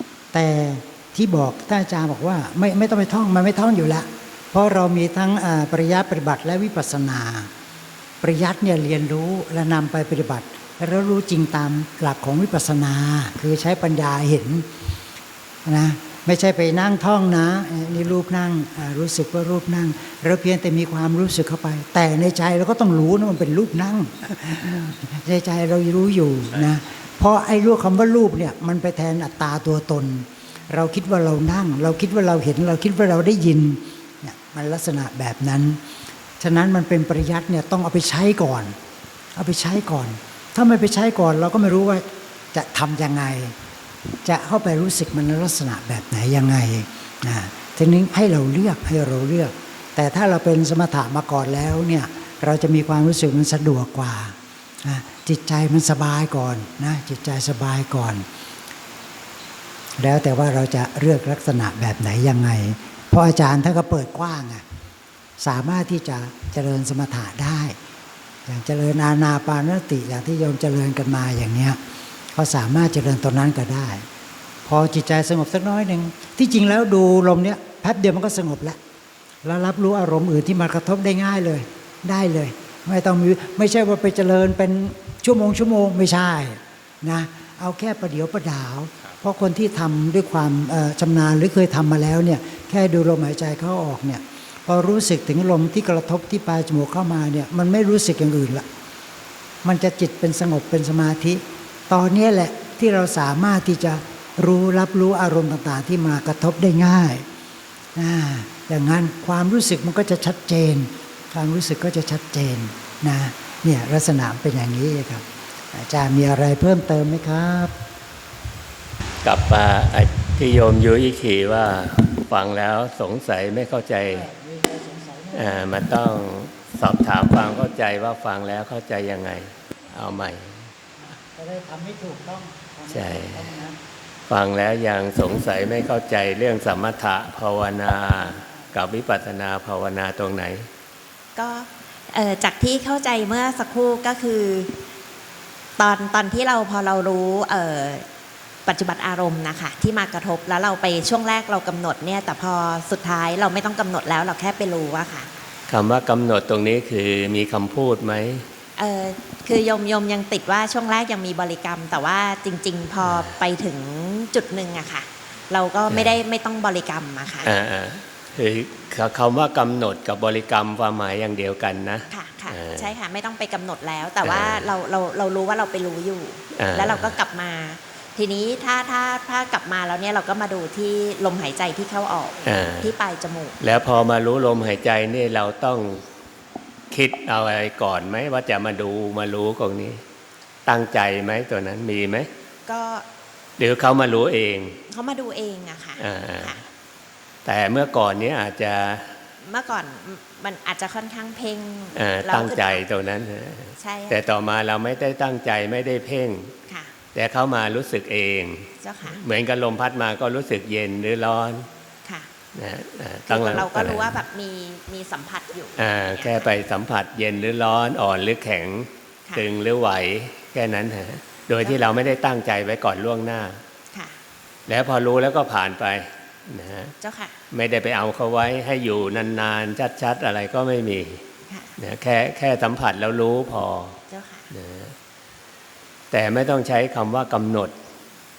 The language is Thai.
แต่ที่บอกท่านอาจารย์บอกว่าไม่ไม่ต้องไปท่องมันไม่ท่องอยู่แล้ว เพราะเรามีทั้งปริยัติปฏิบัติและวิปัสสนา ปริยัติเนี่ยเรียนรู้และนำไปปฏิบัติแล้วรู้จริงตามหลักของวิปัสสนา คือใช้ปัญญาเห็นนะ ไม่ใช่ไปนั่งท่องนะนี่รูปนั่งรู้สึกว่ารูปนั่งเราเพียงแต่มีความรู้สึกเข้าไป แต่ในใจเราก็ต้องรู้นะมันเป็นรูปนั่ง ในใจเรารู้อยู่นะเพราะไอ้รูปคำว่ารูปเนี่ยมันไปแทนอัตตาตัวตน เราคิดว่าเรานั่ง เราคิดว่าเราเห็น เราคิดว่าเราได้ยินเนี่ยมันลักษณะแบบนั้น ฉะนั้นมันเป็นปริยัติเนี่ยต้องเอาไปใช้ก่อน เอาไปใช้ก่อน ถ้าไม่ไปใช้ก่อน เราก็ไม่รู้ว่าจะทำยังไง จะเข้าไปรู้สึกมันในลักษณะแบบไหนยังไงนะทีนี้ให้เราเลือกให้เราเลือก แต่ถ้าเราเป็นสมถะมาก่อนแล้วเนี่ยเราจะมีความรู้สึกมันสะดวกกว่าจิตใจมันสบายก่อนนะจิตใจสบายก่อน แล้วแต่ว่าเราจะเลือกลักษณะแบบไหนยังไง เพราะอาจารย์ท่านก็เปิดกว้างอะสามารถที่จะเจริญสมถะได้ อย่างเจริญอานาปานสติอย่างที่โยมเจริญกันมาอย่างเนี้ย ก็สามารถเจริญตรงนั้นก็ได้ พอจิตใจสงบสักน้อยหนึ่งที่จริงแล้วดูลมเนี้ยแป๊บเดียวมันก็สงบแล้วแล้วรับรู้อารมณ์อื่นที่มากระทบได้ง่ายเลย ได้เลย ไม่ต้องมีไม่ใช่ว่าไปเจริญเป็นชั่วโมงชั่วโมงไม่ใช่นะเอาแค่ประเดี๋ยวประดาว เพราะคนที่ทำด้วยความเอ่อชำนาญหรือเคยทำมาแล้วเนี่ยแค่ดูลมหายใจเข้าออกเนี่ยพอรู้สึกถึงลมที่กระทบที่ปลายจมูกเข้ามาเนี่ยมันไม่รู้สึกอย่างอื่นละมันจะจิตเป็นสงบเป็นสมาธิ ตอนนี้แหละที่เราสามารถที่จะรู้รับรู้อารมณ์ต่าง ๆ ที่มากระทบได้ง่ายอ่าอย่างนั้นความรู้สึกมันก็จะชัดเจน ความรู้สึกก็จะชัดเจนนะเนี่ยลักษณะเป็นอย่างนี้ครับ อาจารย์มีอะไรเพิ่มเติมไหมครับ กลับอ่าที่โยมยุ้ยขีว่าฟังแล้วสงสัยไม่เข้าใจมีใครสงสัยอ่ามันต้องสอบถามความเข้าใจว่าฟังแล้วเข้าใจยังไง เอาใหม่ ได้ทำให้ถูกต้องทำใช่ถูกต้องนะฟังแล้วยังสงสัยไม่เข้าใจเรื่องสมถะภาวนากับวิปัสสนาภาวนาตรงไหน ก็เอ่อจากที่เข้าใจเมื่อสักครู่ก็คือ ตอนตอนที่เราพอเรารู้เอ่อปัจจุบันอารมณ์นะคะที่มากระทบแล้วเราไปช่วงแรกเรากำหนดเนี่ย แต่พอสุดท้ายเราไม่ต้องกำหนดแล้วเราแค่ไปรู้ว่าค่ะคำว่ากำหนดตรงนี้คือมีคำพูดไหม เอ่อคือโยมโยมยังติดว่าช่วงแรกยังมีบริกรรม แต่ว่าจริง ๆ พอไปถึงจุดหนึ่งอะค่ะ เราก็ไม่ได้ไม่ต้องบริกรรมอะค่ะอ่าอ่าคือคำว่ากำหนดกับบริกรรมความหมายอย่างเดียวกันนะค่ะค่ะเออใช่ค่ะไม่ต้องไปกำหนดแล้ว แต่ว่าเออเราเราเรารู้ว่าเราไปรู้อยู่อ่าแล้วเราก็กลับมา ทีนี้ถ้าถ้าถ้ากลับมาแล้วเนี่ยเราก็มาดูที่ลมหายใจที่เข้าออกอ่าที่ปลายจมูก แล้วพอมารู้ลมหายใจนี่เราต้อง คิดเอาอะไรก่อนไหมว่าจะมาดูมารู้ตรงนี้ ตั้งใจไหมตัวนั้นมีไหมก็หรือเขามารู้เองเขามาดูเองอะค่ะอ่าค่ะแต่เมื่อก่อนเนี้อาจจะเมื่อก่อนมันอาจจะค่อนข้างเพ่งเอ่อแล้วตั้งใจตรงนั้นนะใช่แต่ต่อมาเราไม่ได้ตั้งใจไม่ได้เพ่งค่ะแต่เขามารู้สึกเองเจ้าค่ะเหมือนกับลมพัดมาก็รู้สึกเย็นหรือร้อนค่ะ นะอ่าคืตั้งอหลังเราก็รู้ว่าแบบมีมีสัมผัสอยู่อ่าอย่างเงี้ยแค่ไปสัมผัสเย็นหรือร้อนอ่อนหรือแข็งค่ะตึงหรือไหวแค่นั้นฮะโดยที่เราไม่ได้ตั้งใจไว้ก่อนล่วงหน้าค่ะแล้วพอรู้แล้วก็ผ่านไปนะฮะเจ้าค่ะ ไม่ได้ไปเอาเขาไว้ให้อยู่นานๆ ชัดๆ อะไรก็ไม่มีค่ะนะแค่แค่สัมผัสแล้วรู้พอเจ้าค่ะนะแต่ไม่ต้องใช้คำว่ากำหนด